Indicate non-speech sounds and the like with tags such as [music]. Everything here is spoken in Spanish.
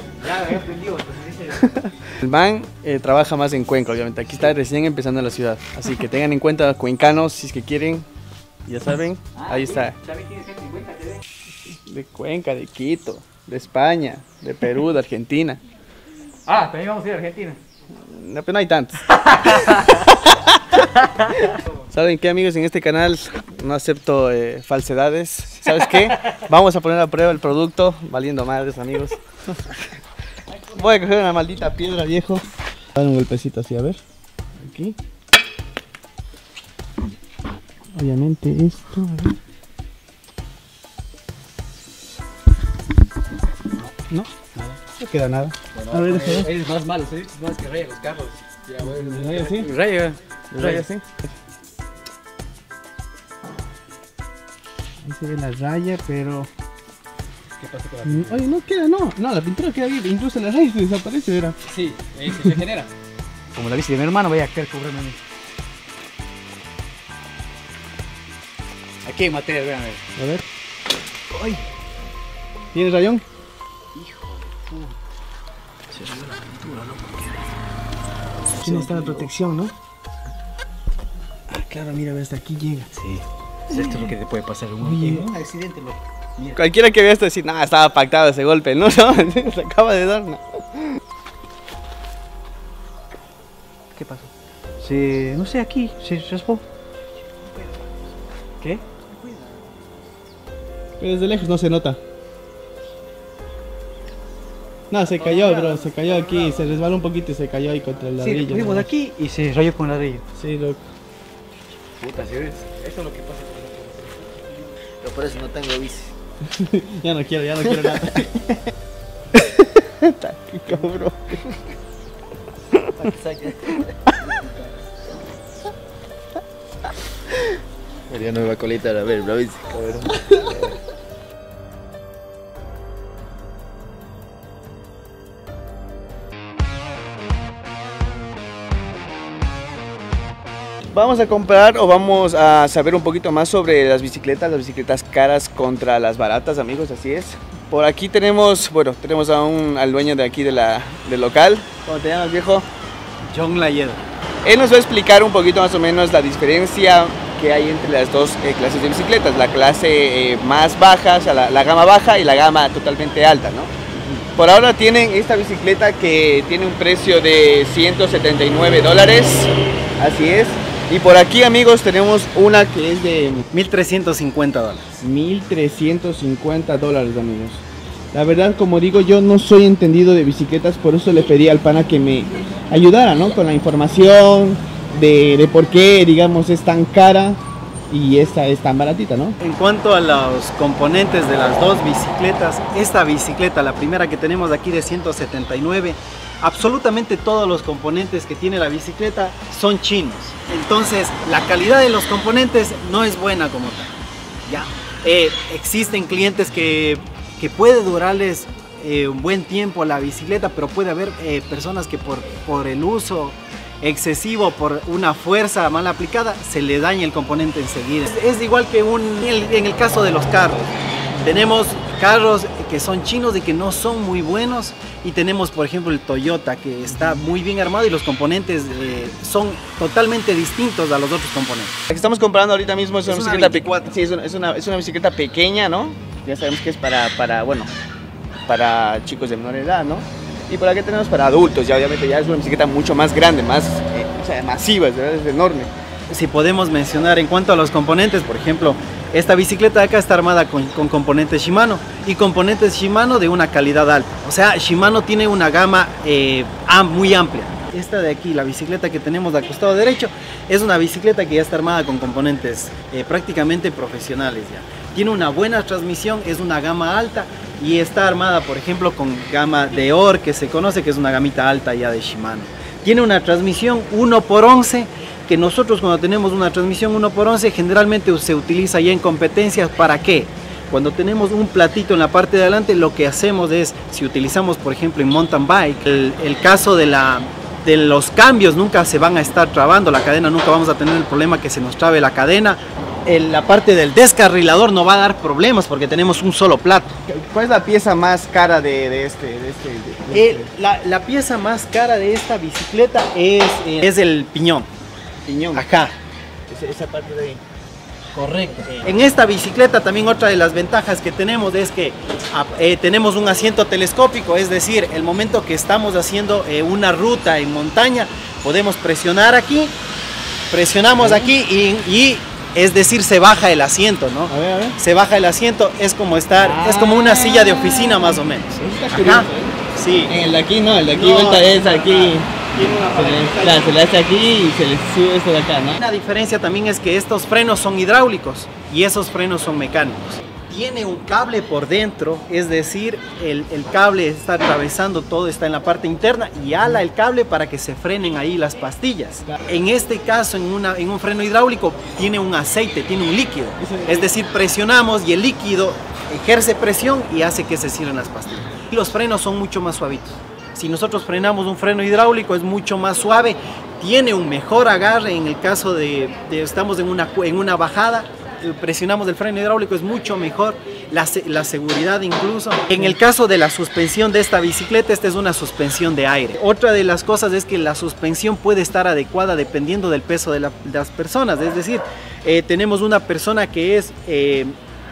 Ya, aprendido, [laughs] El man eh, trabaja más en Cuenca, obviamente. Aquí está recién empezando la ciudad. Así que tengan en cuenta cuencanos si es que quieren. Ya saben, ahí está. De Cuenca, de Quito, de España, de Perú, de Argentina. Ah, también vamos a ir a Argentina. No, pero no hay tantos. [laughs] ¿Saben qué, amigos? En este canal no acepto eh, falsedades. ¿Sabes qué? Vamos a poner a prueba el producto, valiendo madres, amigos. Voy a coger una maldita piedra, viejo. Dar un golpecito así, a ver. Aquí. Obviamente esto, a ver. No, nada. No queda nada. a ver. Eres más malo, eres más que raya los carros. Raya así. Raya. Raya así. Ahí se ve la raya, pero. ¿Qué pasa con la Mm, Oye, no queda, no. No, la pintura queda bien. Incluso la raya se desaparece, verá. Sí, ahí se regenera. Como la bici de mi hermano, vaya a querer cobrarme a mí. Aquí hay material, vean, a ver. A ver. Ay. ¿Tienes rayón? Tiene esta protección, ¿no? Ah, claro, mira, hasta aquí llega. Sí. Esto es lo que te puede pasar un, Oye. en un accidente, loco. Mira. Cualquiera que vea esto decir, nah, estaba pactado ese golpe, no, no, [laughs] se acaba de dar. no. ¿Qué pasó? Se, no sé, aquí, se raspó. ¿Qué? Pero desde lejos no se nota. No, se cayó, bro, se cayó aquí, se resbaló un poquito y se cayó ahí contra el Sí, ladrillo. lo pusimos ¿no? aquí y se rayó con ladrillo. Sí, loco. Puta, si ves. Eso es lo que pasa. Pero por eso no tengo bici. [laughs] Ya no quiero, ya no quiero nada. [laughs] Está aquí, cabrón. Quería nueva colita, a ver, la bici. [laughs] Vamos a comprar o vamos a saber un poquito más sobre las bicicletas, las bicicletas caras contra las baratas, amigos, así es. Por aquí tenemos, bueno, tenemos a un, al dueño de aquí de la, del local. ¿Cómo te llamas, viejo? John Layeda. Él nos va a explicar un poquito más o menos la diferencia que hay entre las dos eh, clases de bicicletas, la clase eh, más baja, o sea, la, la gama baja y la gama totalmente alta, ¿no? Por ahora tienen esta bicicleta que tiene un precio de 179 dólares, así es. Y por aquí amigos tenemos una que es de 1350 dólares. 1350 dólares amigos. La verdad, como digo, yo no soy entendido de bicicletas, por eso le pedí al pana que me ayudara, ¿no? Con la información de, de por qué, digamos, es tan cara y esta es tan baratita, ¿no? En cuanto a los componentes de las dos bicicletas, esta bicicleta, la primera que tenemos aquí de 179, absolutamente todos los componentes que tiene la bicicleta son chinos. Entonces, la calidad de los componentes no es buena como tal. ¿ya? Eh, existen clientes que, que puede durarles eh, un buen tiempo la bicicleta, pero puede haber eh, personas que por, por el uso excesivo, por una fuerza mal aplicada, se le daña el componente enseguida. Es, es igual que un, en, el, en el caso de los carros. Tenemos carros que son chinos y que no son muy buenos y tenemos por ejemplo el Toyota que está muy bien armado y los componentes eh, son totalmente distintos a los otros componentes. La que estamos comprando ahorita mismo es una Es una bicicleta 24. pequeña. Sí, es una, es, una, es una bicicleta pequeña, ¿no? Ya sabemos que es para, para, bueno, para chicos de menor edad, ¿no? Y por aquí tenemos para adultos, ya obviamente ya es una bicicleta mucho más grande, más eh, o sea, masiva, es enorme. Si podemos mencionar en cuanto a los componentes, por ejemplo, esta bicicleta de acá está armada con, componentes Shimano y componentes Shimano de una calidad alta. O sea, Shimano tiene una gama eh, muy amplia. Esta de aquí, la bicicleta que tenemos al costado derecho, es una bicicleta que ya está armada con componentes eh, prácticamente profesionales ya. Tiene una buena transmisión, es una gama alta y está armada, por ejemplo, con gama de OR, que se conoce que es una gamita alta ya de Shimano. Tiene una transmisión 1x11 que nosotros cuando tenemos una transmisión 1x11 generalmente se utiliza ya en competencias para qué? Cuando tenemos un platito en la parte de adelante lo que hacemos es, si utilizamos por ejemplo en mountain bike, el, el caso de, la, de los cambios nunca se van a estar trabando, la cadena nunca vamos a tener el problema que se nos trabe la cadena, el- la parte del descarrilador no va a dar problemas porque tenemos un solo plato. ¿Cuál es la pieza más cara de, de este? De este, de- de Eh, este la, la pieza más cara de esta bicicleta es, eh, es el piñón, piñón? acá. Esa, esa parte de ahí. Correcto. En esta bicicleta también otra de las ventajas que tenemos es que ah, eh, tenemos un asiento telescópico, es decir, el momento que estamos haciendo eh, una ruta en montaña, podemos presionar aquí, presionamos aquí y, y, es decir, se baja el asiento, ¿no? A ver, a ver. Se baja el asiento, es como estar, es como una silla de oficina más o menos. Está Ajá. curioso, ¿eh? Sí. En el de aquí no, el de aquí No, vuelta es no, aquí. Se le hace aquí y se le sube esto de acá, ¿no? La diferencia también es que estos frenos son hidráulicos y esos frenos son mecánicos. Tiene un cable por dentro, es decir, el, el cable está atravesando todo, está en la parte interna y ala el cable para que se frenen ahí las pastillas. En este caso, en, una, en un freno hidráulico, tiene un aceite, tiene un líquido. Es decir, presionamos y el líquido ejerce presión y hace que se cierren las pastillas. Y los frenos son mucho más suavitos. Si nosotros frenamos un freno hidráulico es mucho más suave, tiene un mejor agarre en el caso de, de estamos en una, en una bajada, eh, presionamos el freno hidráulico es mucho mejor, la, la seguridad incluso. En el caso de la suspensión de esta bicicleta, esta es una suspensión de aire. Otra de las cosas es que la suspensión puede estar adecuada dependiendo del peso de las personas, es decir, eh, tenemos una persona que es eh,